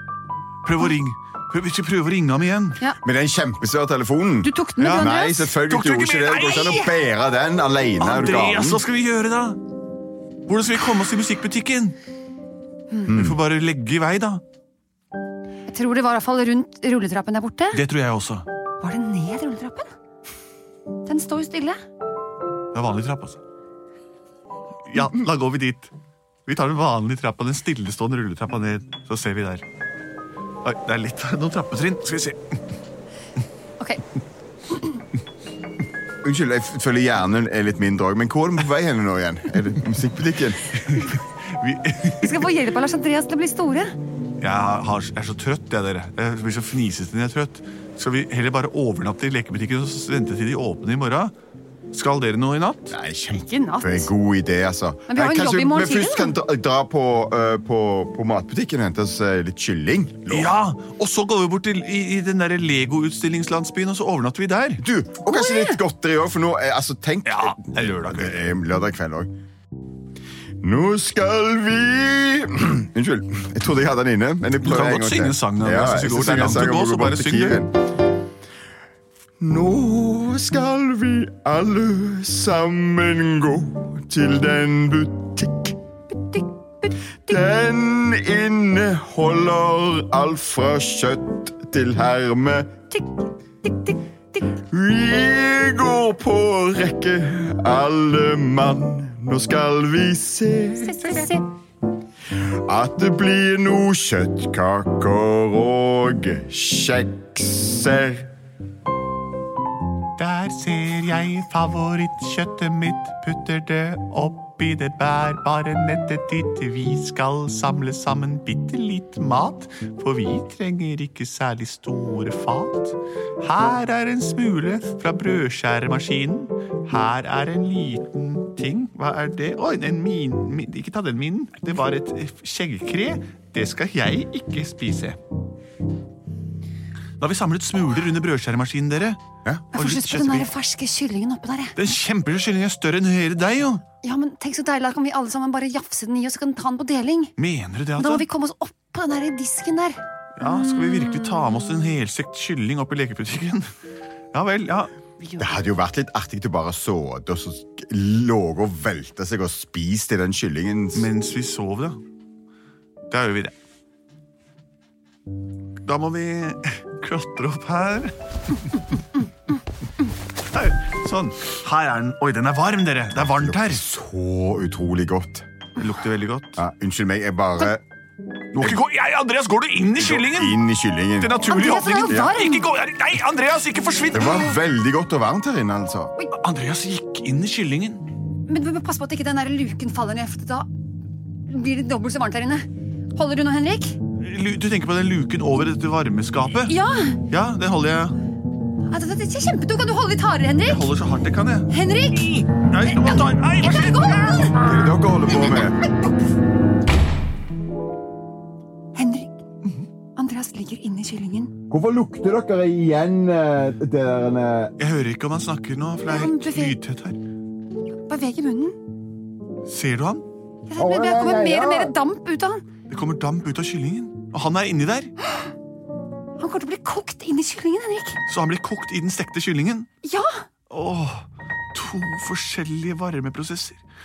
Prøv å ringe. Prøv, vi skal prøve å ringe ham igjen. Med den kjempesvære telefonen. Du tok den, du, Nei, Andreas. selvfølgelig Tok du gjorde ikke ikke det. Det går ikke an å bære den alene. er du Andreas, hva galen? skal vi gjøre da? Hvordan skal vi komme oss til musikkbutikken? Vi får bare legge i vei, da. Jeg tror det var i hvert fall rundt rulletrappen der borte. Det tror jeg også. Var det ned rulletrappen? Den står jo stille. Det er vanlig trapp, altså. Ja, da går vi dit. Vi tar den vanlige trappa, den stillestående rulletrappa ned, så ser vi der. Oi, det er litt noen trappetrinn. Skal vi se. Ok, Unnskyld, jeg f- føler hjernen er litt mindre òg. Men hvor er vi på vei hen nå igjen? Er det musikkbutikken? Vi... Vi skal få hjelp av Lars Andreas til å bli store. Jeg, har, jeg er så trøtt, jeg, dere. Jeg blir så fnisete når jeg er trøtt. Skal vi heller bare overnatte i lekebutikken og s- vente til de åpner i morgen? Skal dere noe i natt? Nei, Ikke i natt. kjempegod idé, altså. Men vi har en Nei, kanskje jobb i morgen vi først tidlig, kan dra, dra på, eh, på, på matbutikken og hente oss eh, litt kylling. Lov. Ja! Og så går vi bort til i, i den der Lego-utstillingslandsbyen, og så overnatter vi der. Du, og kanskje litt godteri òg, for nå eh, altså, tenk, Ja, det er lørdag Det kveld. er lørdag kveld òg. Nå skal vi Unnskyld. Jeg trodde jeg hadde den inne. men jeg kan prøver en godt gang til. synge sangen, Anders, hvis jeg du går skal der langt synge du sangen går, hvor så går bare til syng den. Kiwien. Nå skal vi alle sammen gå til den butikk. Den inneholder alt fra kjøtt til herme. Vi går på rekke, alle mann. Nå skal vi se at det blir noe kjøttkaker og kjekser. Der ser jeg favorittkjøttet mitt, putter det oppi det bærbare nettet ditt. Vi skal samle sammen bitte litt mat, for vi trenger ikke særlig store fat. Her er en smule fra brødskjæremaskinen. Her er en liten ting. Hva er det? Oi, en min, min Ikke ta den minen. Det var et eh, skjeggkre. Det skal jeg ikke spise. Da har vi samlet smuler under brødskjæremaskinen, dere. Ja. Og Få litt slutt på den kjøttbit. der ferske kyllingen oppå der. jeg. Den kjempestore kyllingen er større enn hele deg, jo. Ja, men tenk så deilig, da kan vi alle sammen bare jafse den i, og så kan vi ta den på deling. Mener du det, Da må altså? vi komme oss opp på den der disken der. Ja, skal vi virkelig ta med oss en helsekt kylling opp i lekebutikken? Ja vel, ja. Det hadde jo vært litt artig til bare å såde og så låge og velte seg og spise i den kyllingen. Mens vi sov, da. Da gjør vi det. Da må vi klatre opp her. Der, sånn. Her er den. Oi, den er varm, dere. Det er varmt her. Så utrolig godt. Det lukter veldig godt. Ja, unnskyld meg, jeg bare Du må ikke gå Jeg, Andreas, går du inn i kyllingen? inn i kyllingen. Det er naturlig Andreas, den er jo åpning. varm. Ikke gå Nei, Andreas, ikke forsvinn! Det var veldig godt og varmt her inne, altså. Andreas gikk inn i kyllingen. Men vi må passe på at ikke den der luken faller ned, for da blir det dobbelt så varmt der inne. Holder du nå, Henrik? Lu- Du tenker på den luken over dette varmeskapet? Ja! Ja, det holder jeg. Ja, Det det- det er kjempetungt. Kan du holde litt hardere, Henrik? Jeg holder så hardt jeg kan, jeg. Henrik! Nei, nå må jeg ta Nei, hva Jeg kan skjer? ikke holde den! Hva er det dere holder på med? Henrik, Andreas ligger inni kyllingen. Hvorfor lukter dere igjen det der Jeg hører ikke om han snakker nå, for det er Han helt beveger- lydtett her. Beveg i munnen. Ser du han? Det er- det kommer mer og mer damp ut av han. Det kommer damp ut av kyllingen. Og han er inni der, Han kommer til å bli kokt inni kyllingen, Henrik. så han blir kokt i den stekte kyllingen. Ja! Åh, to forskjellige varmeprosesser.